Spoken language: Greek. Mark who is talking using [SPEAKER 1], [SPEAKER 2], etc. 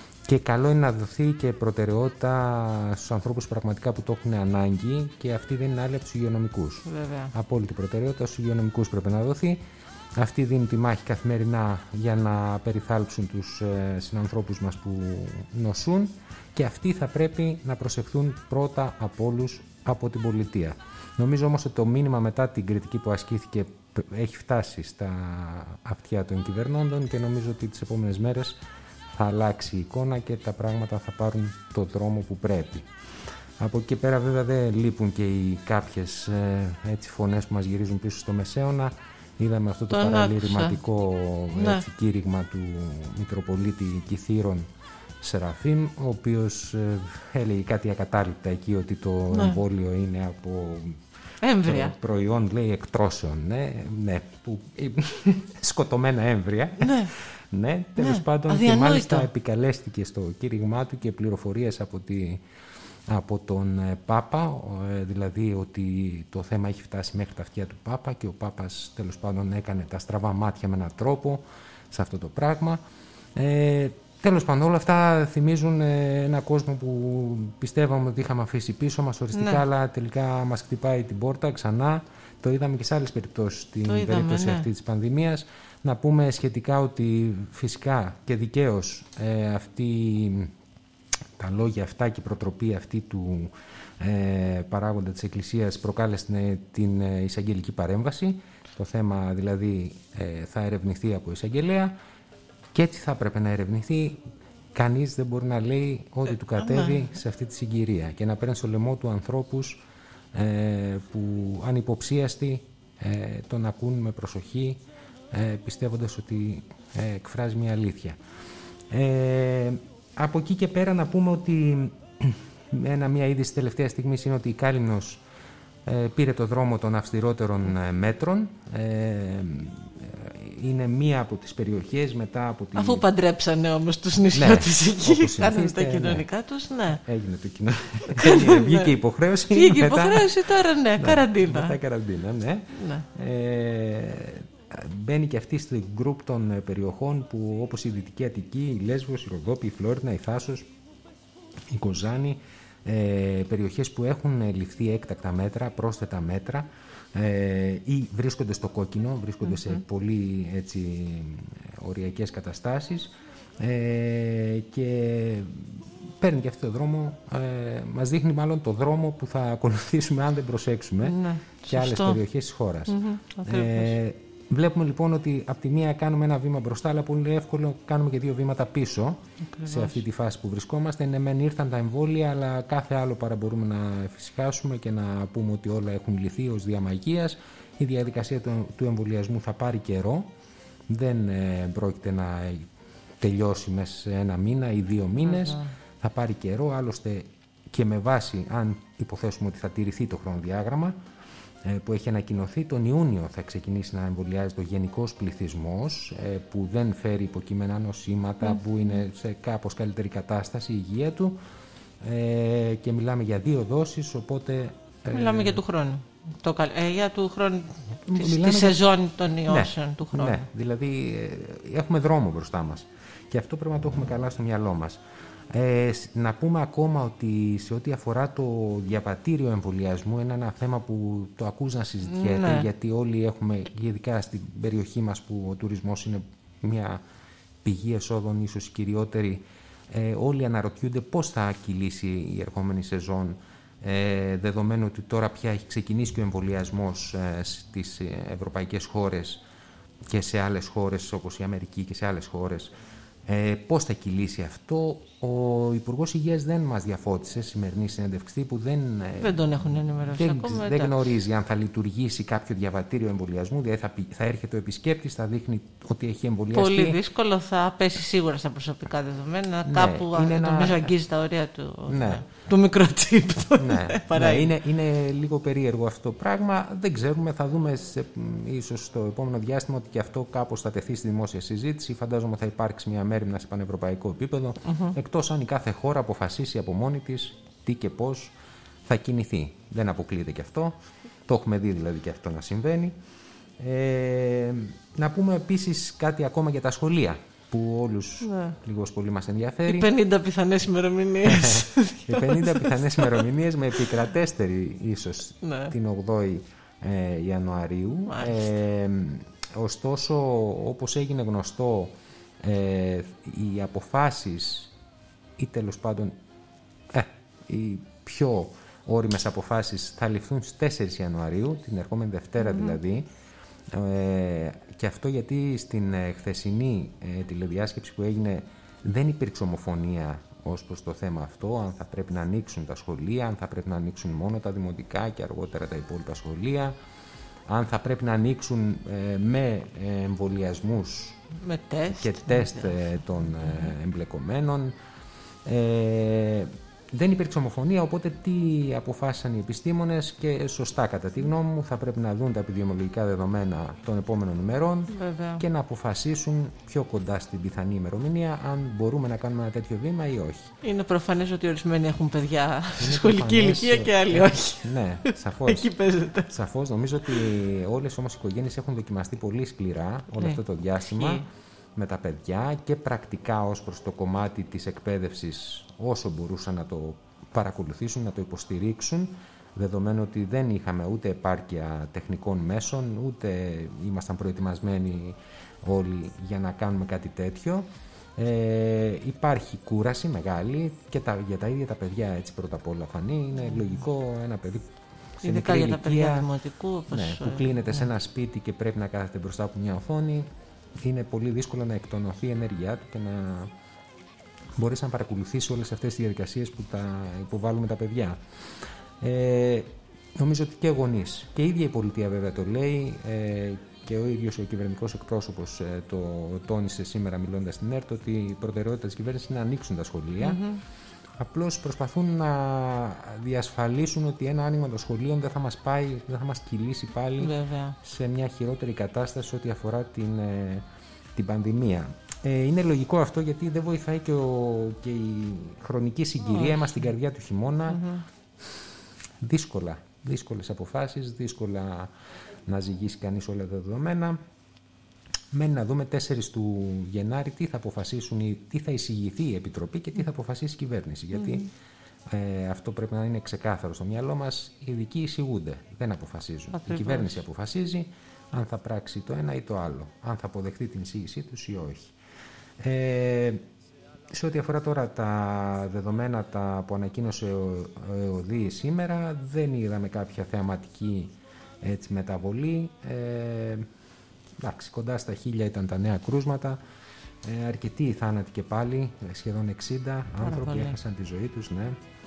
[SPEAKER 1] και καλό είναι να δοθεί και προτεραιότητα στους ανθρώπους πραγματικά που το έχουν ανάγκη και αυτή δεν είναι άλλη από τους υγειονομικούς.
[SPEAKER 2] Βέβαια.
[SPEAKER 1] Απόλυτη προτεραιότητα στους υγειονομικούς πρέπει να δοθεί. Αυτοί δίνουν τη μάχη καθημερινά για να περιθάλψουν τους ε, συνανθρώπους μας που νοσούν και αυτοί θα πρέπει να προσεχθούν πρώτα από όλους από την πολιτεία. Νομίζω όμως ότι το μήνυμα μετά την κριτική που ασκήθηκε έχει φτάσει στα αυτιά των κυβερνώντων και νομίζω ότι τις επόμενες μέρες θα αλλάξει η εικόνα και τα πράγματα θα πάρουν το δρόμο που πρέπει. Από εκεί πέρα βέβαια δεν λείπουν και οι κάποιες ε, έτσι, φωνές που μας γυρίζουν πίσω στο Μεσαίωνα. Είδαμε αυτό το
[SPEAKER 2] Τον
[SPEAKER 1] παραλυρηματικό
[SPEAKER 2] Ναι.
[SPEAKER 1] έτσι, κήρυγμα του Μητροπολίτη Κιθήρων Σεραφείμ, ο οποίος ε, έλεγε κάτι ακατάληπτα εκεί ότι το
[SPEAKER 2] Ναι.
[SPEAKER 1] εμβόλιο είναι από
[SPEAKER 2] Έμβρια.
[SPEAKER 1] προ- προϊόν λέει εκτρώσεων, ναι, ναι που, σκοτωμένα έμβρια.
[SPEAKER 2] Ναι.
[SPEAKER 1] Ναι, τέλος
[SPEAKER 2] Ναι,
[SPEAKER 1] πάντων. Και
[SPEAKER 2] αδιανόητο.
[SPEAKER 1] μάλιστα επικαλέστηκε στο κήρυγμά του και πληροφορίες από, τη, από τον ε, Πάπα, ο, ε, δηλαδή ότι το θέμα έχει φτάσει μέχρι τα αυτιά του Πάπα και ο Πάπας τέλος πάντων έκανε τα στραβά μάτια με έναν τρόπο σε αυτό το πράγμα. Ε, τέλος πάντων όλα αυτά θυμίζουν ε, ένα κόσμο που πιστεύαμε ότι είχαμε αφήσει πίσω μας οριστικά
[SPEAKER 2] Ναι.
[SPEAKER 1] αλλά τελικά μας χτυπάει την πόρτα ξανά. Το είδαμε και σε άλλες περιπτώσεις στην
[SPEAKER 2] Το είδαμε,
[SPEAKER 1] περίπτωση
[SPEAKER 2] ναι.
[SPEAKER 1] αυτή της πανδημίας. Να πούμε σχετικά ότι φυσικά και δικαίως ε, αυτή, τα λόγια αυτά και η προτροπή αυτή του ε, παράγοντα της Εκκλησίας προκάλεσε την, την ε, εισαγγελική παρέμβαση. Το θέμα δηλαδή ε, θα ερευνηθεί από εισαγγελέα και έτσι θα έπρεπε να ερευνηθεί. Κανείς δεν μπορεί να λέει ό,τι του κατέβει σε αυτή τη συγκυρία και να παίρνει στο λαιμό του ανθρώπους ε, που ανυποψίαστοι ε, τον ακούν με προσοχή ε, πιστεύοντας ότι ε, εκφράζει μια αλήθεια. Ε, από εκεί και πέρα να πούμε ότι ένα, μια είδηση τελευταία στιγμής είναι ότι η Κάλυμνος ε, πήρε το δρόμο των αυστηρότερων ε, μέτρων. Ε, είναι μία από τις περιοχές μετά από την...
[SPEAKER 2] Αφού παντρέψανε όμως τους νησιώτες εκεί,
[SPEAKER 1] όπως
[SPEAKER 2] κάνανε τα
[SPEAKER 1] συνηθίζεται, ναι.
[SPEAKER 2] κοινωνικά τους, ναι.
[SPEAKER 1] Έγινε το κοινό. Έγινε, Βγήκε η υποχρέωση.
[SPEAKER 2] Βγήκε η
[SPEAKER 1] μετά-
[SPEAKER 2] υποχρέωση τώρα, ναι, καραντίνα.
[SPEAKER 1] Μετά καραντίνα, ναι.
[SPEAKER 2] Ναι.
[SPEAKER 1] Ε, μπαίνει και αυτή στο γκρουπ των ε, περιοχών που όπως η Δυτική Αττική, η Λέσβος, η Ροδόπη, η Φλόρινα, η Θάσος, η Κοζάνη, ε, περιοχές που έχουν ε, ληφθεί έκτακτα μέτρα, πρόσθετα μέτρα ε, ή βρίσκονται στο κόκκινο, βρίσκονται σε πολύ έτσι, οριακές καταστάσεις ε, και παίρνει και αυτό το δρόμο, ε, μας δείχνει μάλλον το δρόμο που θα ακολουθήσουμε αν δεν προσέξουμε
[SPEAKER 2] Ναι,
[SPEAKER 1] και άλλες
[SPEAKER 2] σωστό.
[SPEAKER 1] περιοχές της χώρας.
[SPEAKER 2] Μμμ, ακριβώς.
[SPEAKER 1] ε, Βλέπουμε λοιπόν ότι από τη μία κάνουμε ένα βήμα μπροστά, αλλά πολύ εύκολο κάνουμε και δύο βήματα πίσω σε αυτή τη φάση που βρισκόμαστε. Ναι, μεν ήρθαν τα εμβόλια, αλλά κάθε άλλο παρά μπορούμε να εφησυχάσουμε και να πούμε ότι όλα έχουν λυθεί ως διαμαγεία. Η διαδικασία του, του εμβολιασμού θα πάρει καιρό. Δεν ε, πρόκειται να τελειώσει μέσα σε ένα μήνα ή δύο μήνες. Θα πάρει καιρό, άλλωστε και με βάση, αν υποθέσουμε ότι θα τηρηθεί το χρονοδιάγραμμα, ε, που έχει ανακοινωθεί τον Ιούνιο θα ξεκινήσει να εμβολιάζει το γενικός πληθυσμός ε, που δεν φέρει υποκείμενα νοσήματα, που είναι σε κάπως καλύτερη κατάσταση η υγεία του ε, και μιλάμε για δύο δόσεις οπότε...
[SPEAKER 2] Μιλάμε για του χρόνου. Το, ε, για του χρόνου, τη, τη σεζόν των ναι, ιώσεων του χρόνου.
[SPEAKER 1] Ναι, δηλαδή έχουμε δρόμο μπροστά μας και αυτό πρέπει να το έχουμε καλά στο μυαλό μας. Ε, να πούμε ακόμα ότι σε ό,τι αφορά το διαβατήριο εμβολιασμού είναι ένα θέμα που το ακούς να συζητιέται ναι. γιατί όλοι έχουμε, ειδικά στην περιοχή μας που ο τουρισμός είναι μια πηγή εσόδων ίσως κυριότερη ε, όλοι αναρωτιούνται πώς θα κυλήσει η ερχόμενη σεζόν ε, δεδομένου ότι τώρα πια έχει ξεκινήσει και ο εμβολιασμός ε, στις ευρωπαϊκές χώρες και σε άλλες χώρες όπως η Αμερική και σε άλλες χώρες ε, Πώς θα κυλήσει αυτό, ο Υπουργός Υγείας δεν μας διαφώτισε σημερινή συνέντευξη που δεν.
[SPEAKER 2] Ε, δεν τον έχουν ενημερώσει
[SPEAKER 1] δεν,
[SPEAKER 2] ακόμα.
[SPEAKER 1] Δεν γνωρίζει αν θα λειτουργήσει κάποιο διαβατήριο εμβολιασμού, δηλαδή θα, θα έρχεται ο επισκέπτης, θα δείχνει ότι έχει εμβολιαστεί.
[SPEAKER 2] Πολύ δύσκολο, θα πέσει σίγουρα στα προσωπικά δεδομένα. Ναι, κάπου είναι ένα... νομίζω αγγίζει τα όρια του, ναι. του μικροτσίπ.
[SPEAKER 1] Ναι, ναι, είναι, είναι λίγο περίεργο αυτό το πράγμα. Δεν ξέρουμε, θα δούμε ίσως στο επόμενο διάστημα ότι και αυτό κάπως θα τεθεί στη δημόσια συζήτηση. Φαντάζομαι θα υπάρξει μια μέρημνα σε πανευρωπαϊκό επίπεδο. Mm-hmm. Εκτός αν η κάθε χώρα αποφασίσει από μόνη της τι και πώς θα κινηθεί. Δεν αποκλείεται και αυτό. Το έχουμε δει δηλαδή και αυτό να συμβαίνει. Ε, να πούμε επίσης κάτι ακόμα για τα σχολεία που όλους ναι. λίγος πολύ μας ενδιαφέρει.
[SPEAKER 2] Οι 50 πιθανές ημερομηνίες.
[SPEAKER 1] Οι 50 πιθανές ημερομηνίες με επικρατέστερη ίσως ναι. την 8η ε, Ιανουαρίου. Ε, ωστόσο, όπως έγινε γνωστό, ε, οι αποφάσεις ή τέλος πάντων ε, οι πιο όριμες αποφάσεις θα ληφθούν στις 4 Ιανουαρίου, την ερχόμενη δηλαδή, ε, και αυτό γιατί στην ε, χθεσινή ε, τηλεδιάσκεψη που έγινε δεν υπήρξε ομοφωνία ως προς το θέμα αυτό, αν θα πρέπει να ανοίξουν τα σχολεία, αν θα πρέπει να ανοίξουν μόνο τα δημοτικά και αργότερα τα υπόλοιπα σχολεία, αν θα πρέπει να ανοίξουν με εμβολιασμούς και τεστ των εμπλεκομένων. Δεν υπήρξε ομοφωνία, οπότε τι αποφάσισαν οι επιστήμονες και σωστά κατά τη γνώμη μου θα πρέπει να δουν τα επιδημιολογικά δεδομένα των επόμενων ημερών και να αποφασίσουν πιο κοντά στην πιθανή ημερομηνία αν μπορούμε να κάνουμε ένα τέτοιο βήμα ή όχι.
[SPEAKER 2] Είναι προφανές ότι ορισμένοι έχουν παιδιά στη σχολική ηλικία και άλλοι ε, όχι.
[SPEAKER 1] Ναι, σαφώς.
[SPEAKER 2] Εκεί παίζεται.
[SPEAKER 1] Σαφώς. Νομίζω ότι όλες όμως οι οικογένειες έχουν δοκιμαστεί πολύ σκληρά όλο ναι. αυτό το διάστημα με τα παιδιά και πρακτικά ως προς το κομμάτι της εκπαίδευσης όσο μπορούσαν να το παρακολουθήσουν, να το υποστηρίξουν δεδομένου ότι δεν είχαμε ούτε επάρκεια τεχνικών μέσων, ούτε ήμασταν προετοιμασμένοι όλοι για να κάνουμε κάτι τέτοιο. Ε, υπάρχει κούραση μεγάλη και τα, για τα ίδια τα παιδιά έτσι πρώτα απ' όλα φανεί. Είναι λογικό ένα παιδί
[SPEAKER 2] Ειδικά για τα παιδιά δημοτικού.
[SPEAKER 1] Ναι, που κλείνεται σε ένα σπίτι και πρέπει να κάθεται μπροστά από μια οθόνη είναι πολύ δύσκολο να εκτονωθεί η ενέργειά του και να μπορέσει να παρακολουθήσει όλες αυτές τις διαδικασίες που τα υποβάλλουμε τα παιδιά. Ε, νομίζω ότι και γονείς και η ίδια η πολιτεία βέβαια το λέει ε, και ο ίδιος ο κυβερνητικός εκπρόσωπος ε, το τόνισε σήμερα μιλώντας στην ΕΡΤ ότι η προτεραιότητα της κυβέρνησης είναι να ανοίξουν τα σχολεία Απλώς προσπαθούν να διασφαλίσουν ότι ένα άνοιγμα των σχολείων δεν θα μας πάει, δεν θα μας κυλήσει πάλι σε μια χειρότερη κατάσταση ό,τι αφορά την, ε, την πανδημία. Ε, είναι λογικό αυτό γιατί δεν βοηθάει και, ο, και η χρονική συγκυρία. Είμαστε στην καρδιά του χειμωνα Δύσκολα. Δύσκολες αποφάσεις, δύσκολα να ζυγίσει κανείς όλα τα δεδομένα. Μένει να δούμε 4 του Γενάρη τι θα αποφασίσουν, τι θα εισηγηθεί η Επιτροπή και τι θα αποφασίσει η κυβέρνηση. Γιατί ε, αυτό πρέπει να είναι ξεκάθαρο στο μυαλό μας. Οι ειδικοί εισηγούνται, δεν αποφασίζουν. Η κυβέρνηση αποφασίζει αν θα πράξει το ένα ή το άλλο, αν θα αποδεχτεί την εισήγησή τους ή όχι. Ε, σε ό,τι αφορά τώρα τα δεδομένα τα που ανακοίνωσε ο, ο ΕΟΔΗ σήμερα, δεν είδαμε κάποια θεαματική έτσι, μεταβολή. Ε, εντάξει, κοντά στα χίλια ήταν τα νέα κρούσματα. Ε, αρκετοί οι θάνατοι και πάλι, ε, σχεδόν 60 άνθρωποι
[SPEAKER 2] πολύ.
[SPEAKER 1] έχασαν τη ζωή τους, ναι.